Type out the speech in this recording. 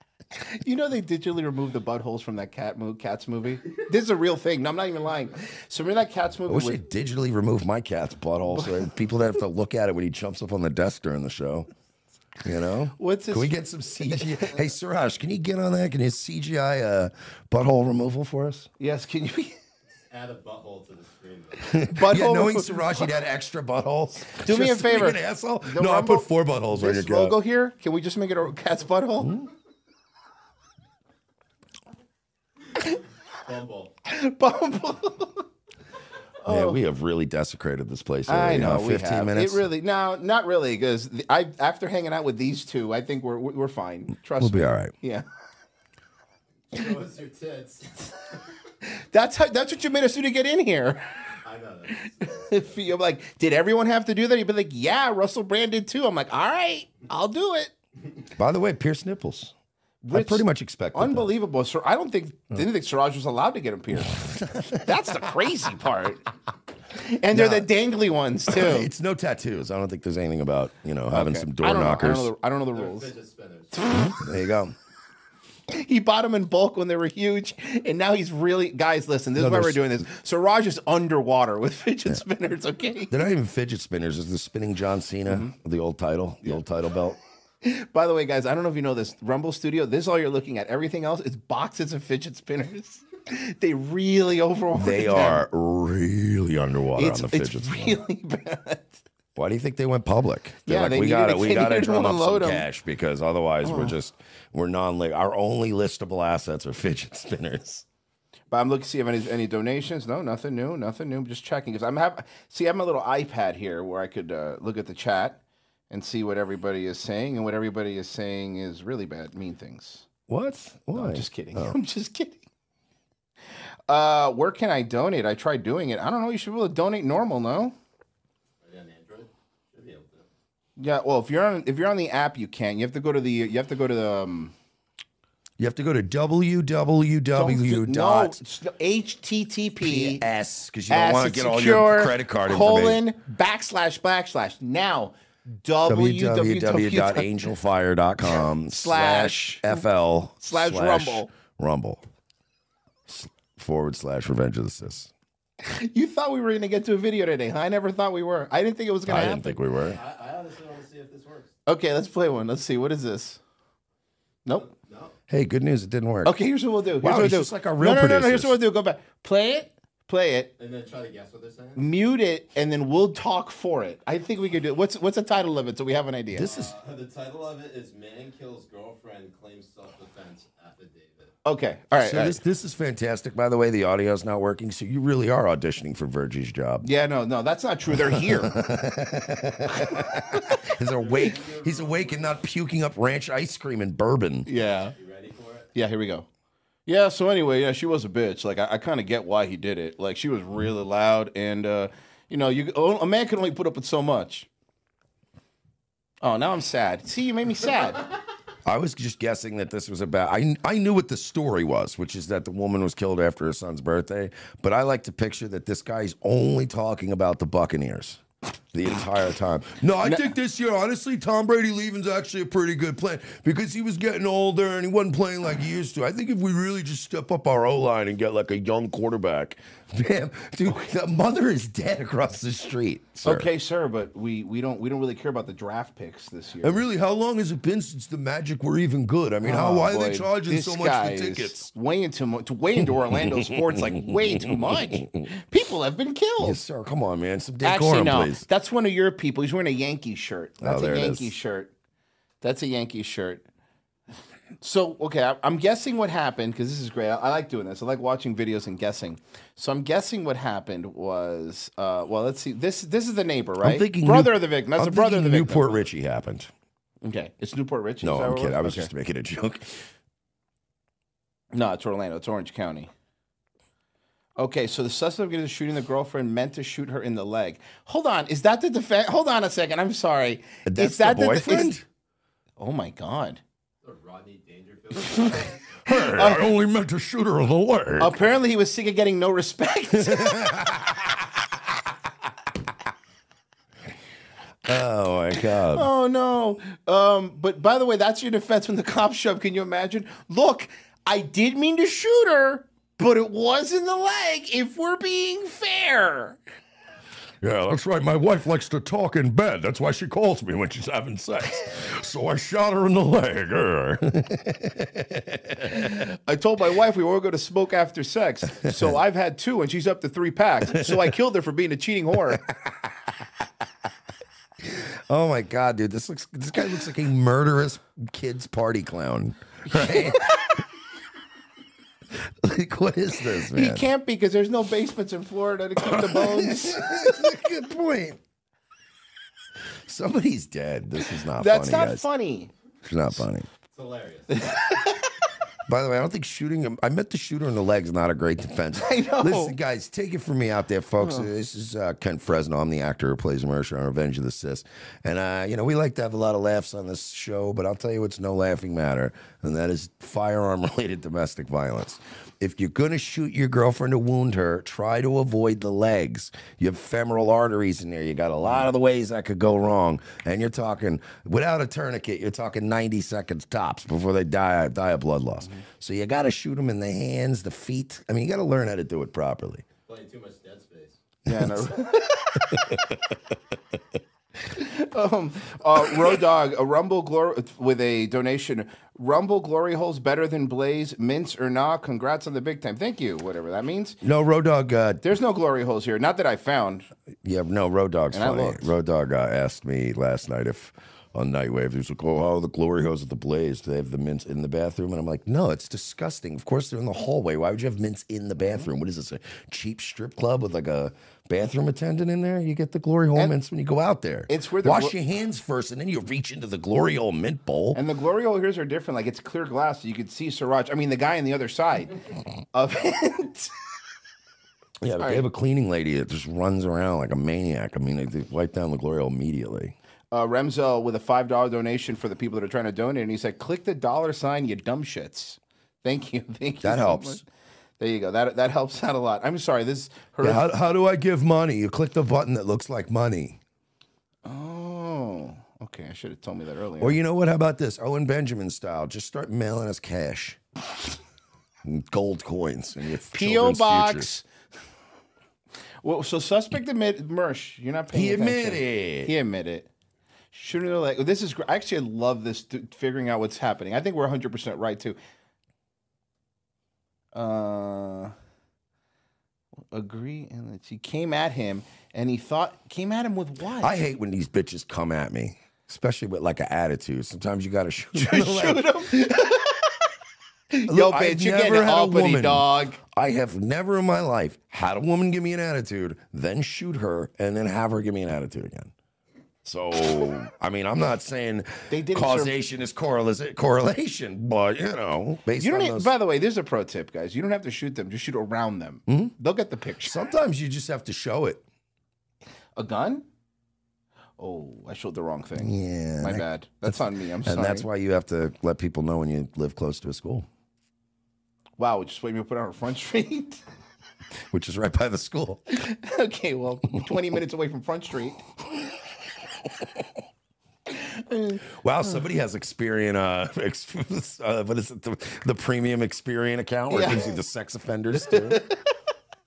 You know they digitally removed the buttholes from that cat mo- cats movie. This is a real thing. No, I'm not even lying. So remember that cats movie? I wish with- they digitally removed my cat's butthole so that people don't have to look at it when he jumps up on the desk during the show. You know? What's his- Can we get some CGI? hey, Suraj, can you get on that? Can you CGI uh, butthole removal for us? yes. Can you? Add a butthole to the screen. butthole. yeah, knowing removal- Suraj, he'd add extra buttholes. Do me just a to be favor. an asshole. The No, I Rumble- put four buttholes on your This go. logo here. Can we just make it a cat's butthole? Hmm? Bumble. Bumble. Yeah, we have really desecrated this place. Oh. I already, know. huh? we 15 have. minutes. It really. No, not really. Because I after hanging out with these two, I think we're we're we're fine. Trust We'll me. be all right. Yeah. Show us your tits. That's how. That's what you made us do to get in here. I know that. If you're like, did everyone have to do that? You'd be like, yeah, Russell Brand did too. I'm like, all right, I'll do it. By the way, Pierce nipples. I Rich- pretty much expected. that. Hmm. Unbelievable. So I don't think didn't think Siraj was allowed to get them pierced. That's the crazy part. And they're the dangly ones too. It's no tattoos. I don't think there's anything about you know having Okay. some door I don't know- I knockers. don't, know, the- I don't know the rules. Fidget spinners. There you go. He bought them in bulk when they were huge, and now he's really guys. Listen, this is why we're there's- doing this. Siraj is underwater with fidget spinners. Okay. They're not even fidget spinners. It's the spinning John Cena, Mm-hmm. the old title, the old title belt. By the way, guys, I don't know if you know this Rumble Studio. This is all you're looking at. Everything else is boxes of fidget spinners. they really overwhelm. They are really underwater It's, on the it's fidget spinner. really bad. Why do you think they went public? They're Yeah, like, they we needed- gotta, we they gotta needed drum to up some unload 'em." cash because otherwise we're just we're non our only listable assets are fidget spinners. But I'm looking to see if any any donations. No, nothing new, nothing new. I'm just checking because I'm have see I have my little iPad here where I could uh, look at the chat and see what everybody is saying, and what everybody is saying is really bad, mean things. What? Why? I'm just kidding. Oh. I'm just kidding. Uh, where can I donate? I tried doing it. I don't know. You should be able to donate normal, no? Right on Android. Should be able to. Yeah. Well, if you're on if you're on the app, you can. You have to go to the you have to go to the um, You have to go to www. no, it's the HTTP S because you don't as want to get all your credit card information. colon backslash backslash now www www.angelfire.com slash Slash- fl slash Rumble. rumble S- forward slash revenge of the sis. you thought we were going to get to a video today huh? i never thought we were i didn't think it was going I to didn't happen think we were. I, I honestly want to see if this works. okay let's play one let's see what is this nope No. Hey, good news. It didn't work. okay here's what we'll do here's Wow, what he's we'll do just like our real no, no, no, no, producers. here's what we'll do go back play it play it, And then try to guess what they're saying? mute it, and then we'll talk for it. I think we could do. What's what's the title of it? So we have an idea. This is Uh, the title of it is Man Kills Girlfriend Claims Self Defense Affidavit. okay. All right. so all right. this this is fantastic. By the way, the audio's not working, so you really are auditioning for Virgie's job. yeah. No. No. That's not true. They're here. He's awake. He's awake and not puking up ranch ice cream and bourbon. yeah. You ready for it? Yeah. Here we go. Yeah. So anyway, yeah, she was a bitch. Like I, I kind of get why he did it. Like she was really loud, and uh, you know, you oh, a man can only put up with so much. Oh, now I'm sad. See, you made me sad. I was just guessing that this was about. I I knew what the story was, which is that the woman was killed after her son's birthday. But I like to picture that this guy's only talking about the Buccaneers the entire time. No, I think this year, honestly, Tom Brady leaving's actually a pretty good plan because he was getting older and he wasn't playing like he used to. I think if we really just step up our O line and get like a young quarterback, man, dude, the mother is dead across the street. sir. Okay, sir, but we we don't we don't really care about the draft picks this year. And really, how long has it been since the Magic were even good? I mean, how Oh, why are boy, they charging this so much guy for is tickets? Way into much, way into Orlando sports, like way too much. People have been killed. Yes, sir. Come on, man. Some decorum, Actually, no, please. Oh, that's one of your people. He's wearing a Yankee shirt. That's there a it Yankee is. shirt. That's a Yankee shirt. So okay, I- I'm guessing what happened because this is great. I, I like doing this. I like watching videos and guessing. So I'm guessing what happened was, uh, well, let's see. This this is the neighbor, right? I'm thinking brother New- of the victim. That's the I'm brother of the thinking victim. Newport Richie happened. Okay, it's Newport Rich. No, I'm kidding. I was just making a joke. No, it's Orlando. It's Orange County. Okay, so the suspect of the shooting the girlfriend meant to shoot her in the leg. Hold on, is that the defense? Hold on a second. I'm sorry. That's is that the it's- boyfriend. oh my god! The Rodney Dangerfield. Oh. Hey, I only meant to shoot her in the leg. Apparently, he was sick of getting no respect. oh my god. oh no! Um, but by the way, that's your defense when the cops show up. Can you imagine? Look, I did mean to shoot her, but it was in the leg. If we're being fair. Yeah, that's right. My wife likes to talk in bed. That's why she calls me when she's having sex. So I shot her in the leg. Err. I told my wife we were going to smoke after sex, so I've had two, and she's up to three packs. So I killed her for being a cheating whore. oh my god, dude! This looks. This guy looks like a murderous kids party clown. Right? like, what is this, man? He can't be because there's no basements in Florida to keep the bones. Good point. Somebody's dead. This is not That's funny. not guys. funny. It's not funny. it's hilarious. By the way, I don't think shooting him. I meant the shooter in the leg is not a great defense. I know. Listen, guys, take it from me out there, folks. This is uh, Kent Fresno. I'm the actor who plays Mercer on Revenge of the Sis. And, uh, you know, we like to have a lot of laughs on this show, but I'll tell you what's no laughing matter, and that is firearm related domestic violence. If you're going to shoot your girlfriend to wound her, try to avoid the legs. You have femoral arteries in there. You got a lot of the ways that could go wrong. And you're talking, without a tourniquet, you're talking 90 seconds tops before they die, die of blood loss. So you got to shoot them in the hands, the feet. I mean, you got to learn how to do it properly. Playing too much Dead Space. Yeah, um, uh, Road Dog, a Rumble Glory with a donation. Rumble Glory holes better than Blaze, mints or not. Congrats on the big time. Thank you, whatever that means. No, Road Dog, uh, There's no glory holes here. Not that I found. yeah, no, Road Dog's And I funny. looked. Road Dog uh, asked me last night if on Nightwave, he was like, oh, how are the glory hoes at the blaze? Do they have the mints in the bathroom? And I'm like, no, it's disgusting. Of course, they're in the hallway. Why would you have mints in the bathroom? What is this, a cheap strip club with like a bathroom attendant in there? You get the glory hole mints when you go out there. it's where the Wash glo- your hands first, and then you reach into the glory hole mint bowl. And the glory hole here are different. Like it's clear glass, so you could see Siraj. I mean, the guy on the other side of it. yeah, but they have a cleaning lady that just runs around like a maniac. I mean, they, they wipe down the glory hole immediately. Uh, Remzo with a five dollar donation for the people that are trying to donate, and he said, "Click the dollar sign, you dumb shits." Thank you, thank you. That so helps. much. There you go. That that helps out a lot. I'm sorry. This Yeah, horrific. how, how do I give money? You click the button that looks like money. oh, okay. I should have told me that earlier. Or you know what? How about this? Owen Benjamin style. Just start mailing us cash, And gold coins, and your PO children's box. futures. Well, so suspect admit Mersh, you're not paying. He attention. admitted. He admitted. Shouldn't have like this is. gr- I actually love this. th- figuring out what's happening. I think we're 100 percent right too. Uh, agree and let's see. Came at him and he thought came at him with what? I hate when these bitches come at me, especially with like an attitude. Sometimes you gotta shoot. 'em in the leg. Shoot him. Yo, Look, I've bitch, you're getting never had a uppity, woman. dog. I have never in my life had a woman give me an attitude, then shoot her, and then have her give me an attitude again. So, I mean, I'm not saying They didn't serve- causation is correlation, correlation, but you know, based You don't. e-, on Need, those- by the way, there's a pro tip, guys. You don't have to shoot them; just shoot around them. Mm-hmm. They'll get the picture. sometimes you just have to show it. a gun? Oh, I showed the wrong thing. Yeah, my that- bad. That's on me. I'm sorry. And that's why you have to let people know when you live close to a school, Wow, just wait me to put on a front street. which is right by the school. okay, well, 20 minutes away from Front Street. Wow, somebody has Experian, uh, ex- uh what is it, the, the premium Experian account where Yeah. it gives you the sex offenders too.